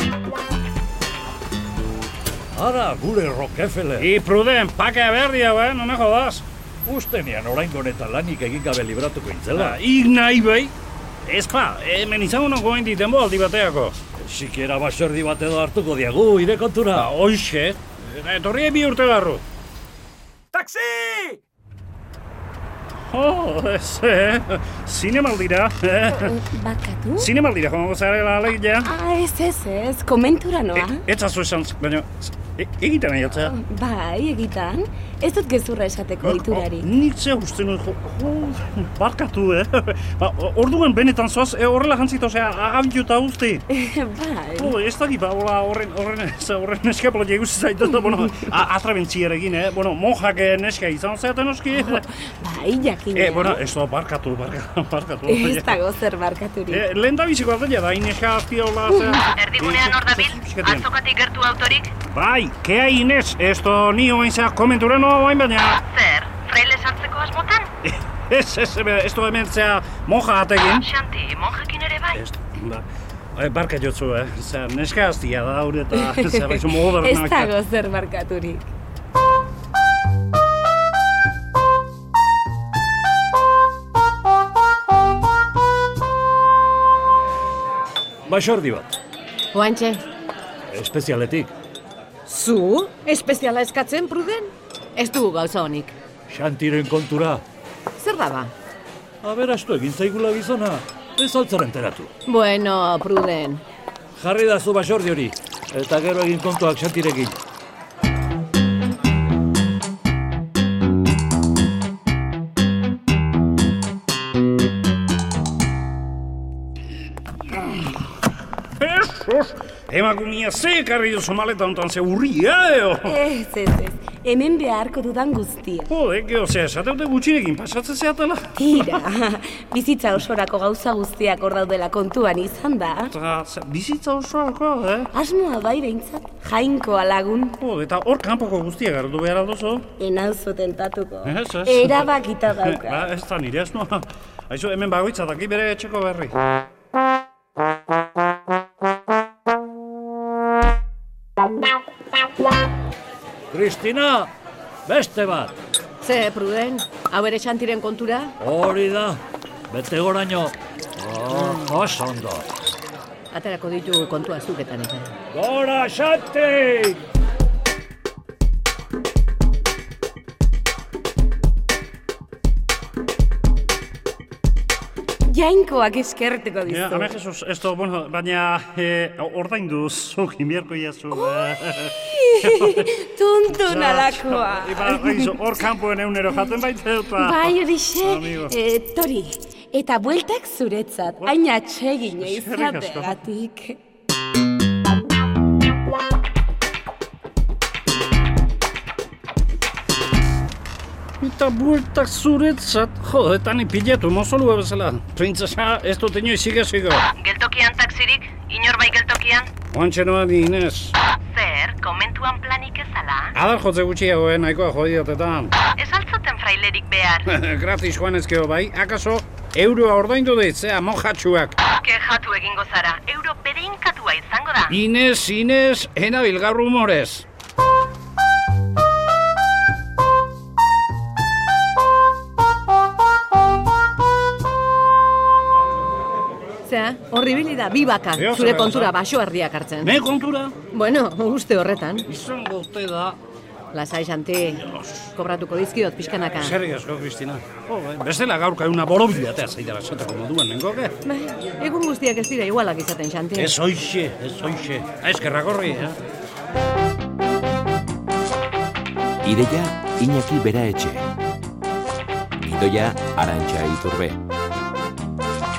Ara, gure Rockefeller. Y Pruden, pake berri hau, eh? No me jodas. Usten ean orain honetan lanik egin gabe libratuko intzela. Ik nahi bai. Ez pa, hemen izango nago hain diten aldi bateako. Sikiera baserdi bat edo hartuko diagu, ire kontura. Ba, hoxe. Eh, Etorri bi urte barru. Taxi! Oh, ez, eh? Zinemaldira, eh? Bakatu? Zinemaldira, jongo zarela alegia. Ah, ez, ez, ez, komentura noa. Ez azu esan, baina, e- egiten nahi atzea. Bai, egitan. Ez dut gezurra esateko diturari. Nik ze uste nuen, jo, jo, barkatu, eh? Ba, orduen benetan zoaz, e, horrela jantzit, osea, agamituta uste. bai. Jo, ez dakit, ba, hola, horren, horren, ez- horren eskapela jeguzi zaitut, da, bueno, a- atrabentziarekin, eh? Bueno, monjak eh, neska izan zeaten oski. Bai, jakina. Eh, bueno, ez da, barkatu, barkatu, barkatu. Ez dago zer barkaturik. Eh, lehen da biziko bat da, ineska azpia hola, zea. Erdigunean hor dabil, Zuzketean. azokatik gertu autorik, Bai, kea Ines, esto ni oain zea komentura noa oain baina. zer, fraile sartzeko asmotan? Ez, ez, ez da hemen zea monja ategin. Xanti, monjekin ere bai. Ez, ba, eh, barka jotzu, eh, zea neska aztia da, hori eta zea baizu modu Ez dago zer barkaturik. Ba, Baserdi bat, Oantxe, espezialetik. zu? Espeziala eskatzen, pruden? Ez dugu gauza honik. Xantiren kontura. Zer da ba? Aberastu egin zaigula gizona. Ez altzaren teratu. Bueno, pruden. Jarri da zu basordi hori. Eta gero egin kontuak xantirekin. Jesus! Emakumia ze karri duzu maleta honetan ze eh, urria, eo! Ez, ez, ez. Hemen beharko dudan guztia. Jode, geho, zea, esateute gutxirekin pasatzen zeatela. Tira, bizitza osorako gauza guztiak hor daudela kontuan izan da. Eta ze- bizitza osoako, eh? Asmoa bai behintzat, jainkoa lagun, Jode, eta hor kanpoko guztia gardu behar aldozu. enauzo tentatuko. Ez, ez. Erabakita Eh, dauka. Ba, ez da nire asmoa. Aizu, hemen bagoitza daki bere etxeko berri. Kristina, beste bat. Ze, pruden? Hau ere xantiren kontura? Hori da, bete goraino. Oh, oso ondo. Aterako ditu kontua zuketan eta. Gora xanti! Jainkoak eskertuko Ja, dizu. Hame Jesus, ez da, bueno, baina eh, ordaindu zuk eh. imierko iazu. Uh, Tuntun alakoa. Iba, aizu, hor kanpoen eunero jaten baita eta... Bai, horixe, Amigo. eh, tori. Eta bueltak zuretzat, hain atxegin Eskerrik asko. izategatik. Eta bueltak zuretzat, jo, eta ni pilatu mozolua bezala. Printzesa ez dut inoiz igasiko. Geltokian taxirik, inor bai geltokian, Oantxe noa ni Inez. zer, komentuan planik ezala? Adar jotze gutxiago, eh, nahikoa jodiatetan. Ez altzuten frailerik behar, Gratis joan ezkeo bai, akaso euroa ordaindu eh, deit, zea mojatxuak. kejatu egingo zara, euro bere inkatua izango da. Inez, Inez, enabil gaur humorez. Zea, horribili da, bi baka, Eo, zure zer kontura gauza. baso herriak hartzen. Ne kontura? Bueno, uste horretan. Izango uste da. Lasai, Xanti, kobratuko dizkiot pixkanaka. Zerrik asko, Kristina. Jo, eh, bestela gaurka euna borobila eta zaitara esateko moduan, nengoke? Bai, egun guztiak ez dira igualak izaten, Xanti. Ez hoixe, ez hoixe. Eskerrak horri, eh? Ireia Iñaki Bera Etxe. Gidoia Arantxa Iturbe.